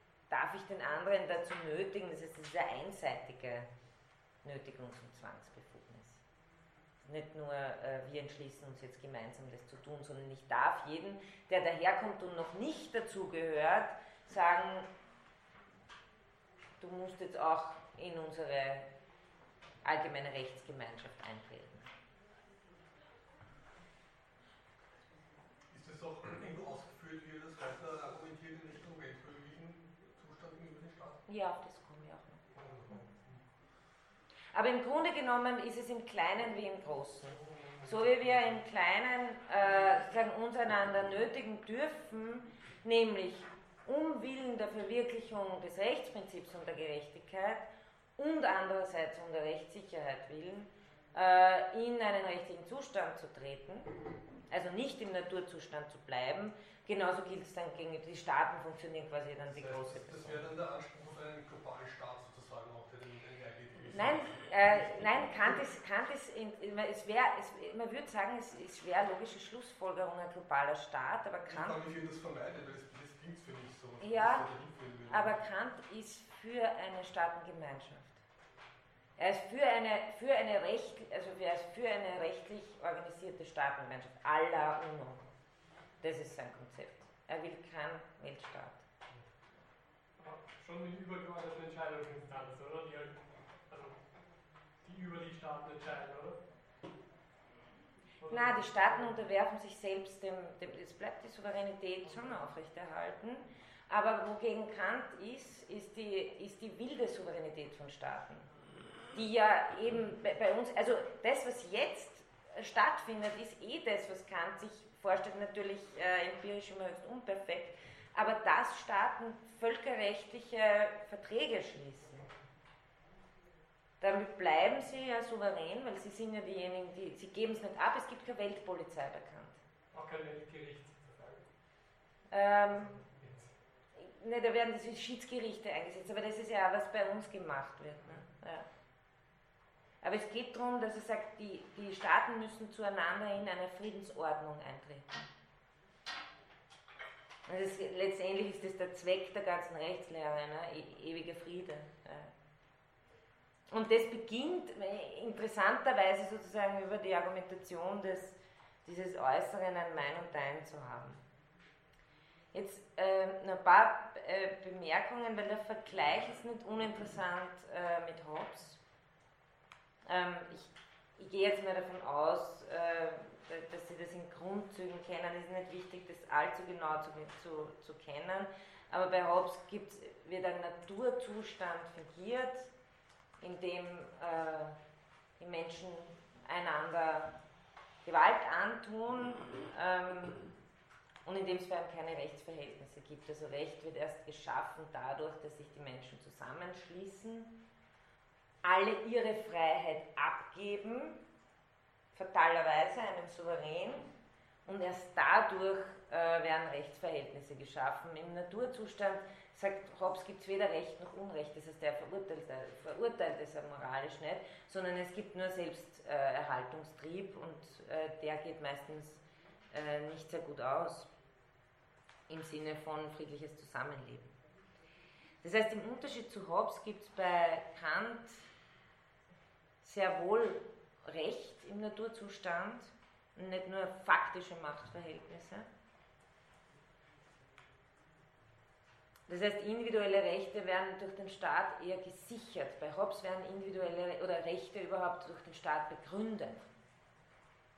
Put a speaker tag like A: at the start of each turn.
A: darf ich den anderen dazu nötigen, das heißt, das ist eine einseitige Nötigungs- und Zwangsbefugnis. Nicht nur, äh, wir entschließen uns jetzt gemeinsam das zu tun, sondern ich darf jeden, der daherkommt und noch nicht dazugehört, sagen, du musst jetzt auch in unsere allgemeine Rechtsgemeinschaft eintreten.
B: Ist auch irgendwo ausgeführt, wie das weiter argumentiert in Richtung weltbürgerlichen Zustand gegenüber den Staaten?
A: Ja, auf das komme ich auch noch. Aber im Grunde genommen ist es im Kleinen wie im Großen. So wie wir im Kleinen äh, uns einander nötigen dürfen, nämlich um Willen der Verwirklichung des Rechtsprinzips und der Gerechtigkeit und andererseits um der Rechtssicherheit willen, äh, in einen rechtlichen Zustand zu treten, also nicht im Naturzustand zu bleiben. Genauso gilt es dann gegen die Staaten, funktionieren quasi dann die
B: Das heißt,
A: große
B: Das
A: Person.
B: wäre dann der Anspruch auf einen globalen Staat sozusagen auch, der den einhergeht.
A: Nein, äh, nein, Kant ist, Kant ist in, es wär, es, man würde sagen, es ist schwer logische Schlussfolgerung ein globaler Staat, aber
B: Ich
A: Kant,
B: mich, wie ihr das vermeidet, weil das, das klingt für mich so.
A: Ja,
B: das
A: aber Kant ist für eine Staatengemeinschaft. Er ist für eine, für eine, Recht, also er ist für eine rechtlich organisierte Staatengemeinschaft la UNO. Das ist sein Konzept. Er will keinen Weltstaat.
C: Aber schon mit übergeordneten Entscheidungsinstanz, oder? Die, halt, also, die über die Staaten entscheiden, oder? oder?
A: Na, die Staaten unterwerfen sich selbst dem, dem, es bleibt die Souveränität schon aufrechterhalten, aber wogegen Kant ist, ist die, ist die wilde Souveränität von Staaten, die ja eben bei, uns, also das, was jetzt stattfindet, ist eh das, was Kant sich vorstellt, natürlich äh, empirisch immer höchst unperfekt, aber dass Staaten völkerrechtliche Verträge schließen. Damit bleiben sie ja souverän, weil sie sind ja diejenigen, die, sie geben es nicht ab, es gibt keine Weltpolizei bekannt.
C: Auch kein Weltgericht sozusagen.
A: Ähm, ne, da werden diese Schiedsgerichte eingesetzt, aber das ist ja auch, was bei uns gemacht wird. Ne? Ja. Aber es geht darum, dass er sagt, die, die Staaten müssen zueinander in eine Friedensordnung eintreten. Und das, letztendlich ist das der Zweck der ganzen Rechtslehre, ne? e ewiger Friede. Ja. Und das beginnt äh, interessanterweise sozusagen über die Argumentation des, dieses Äußeren ein Mein und Dein zu haben. Jetzt äh, noch ein paar äh, Bemerkungen, weil der Vergleich ist nicht uninteressant äh, mit Hobbes. Ähm, ich, ich gehe jetzt mal davon aus, äh, dass Sie das in Grundzügen kennen. Es ist nicht wichtig, das allzu genau zu, zu, zu kennen. Aber bei Hobbes gibt's, wird ein Naturzustand fingiert, in dem äh, die Menschen einander Gewalt antun ähm, und in dem es vor allem keine Rechtsverhältnisse gibt. Also Recht wird erst geschaffen dadurch, dass sich die Menschen zusammenschließen, alle ihre Freiheit abgeben, fatalerweise einem Souverän, und erst dadurch äh, werden Rechtsverhältnisse geschaffen. Im Naturzustand sagt Hobbes, gibt es weder Recht noch Unrecht, das heißt, er verurteilt, verurteilt es ja moralisch nicht, sondern es gibt nur Selbsterhaltungstrieb und äh, der geht meistens äh, nicht sehr gut aus im Sinne von friedliches Zusammenleben. Das heißt, im Unterschied zu Hobbes gibt es bei Kant sehr wohl Recht im Naturzustand und nicht nur faktische Machtverhältnisse. Das heißt, individuelle Rechte werden durch den Staat eher gesichert. Bei Hobbes werden individuelle oder Rechte überhaupt durch den Staat begründet.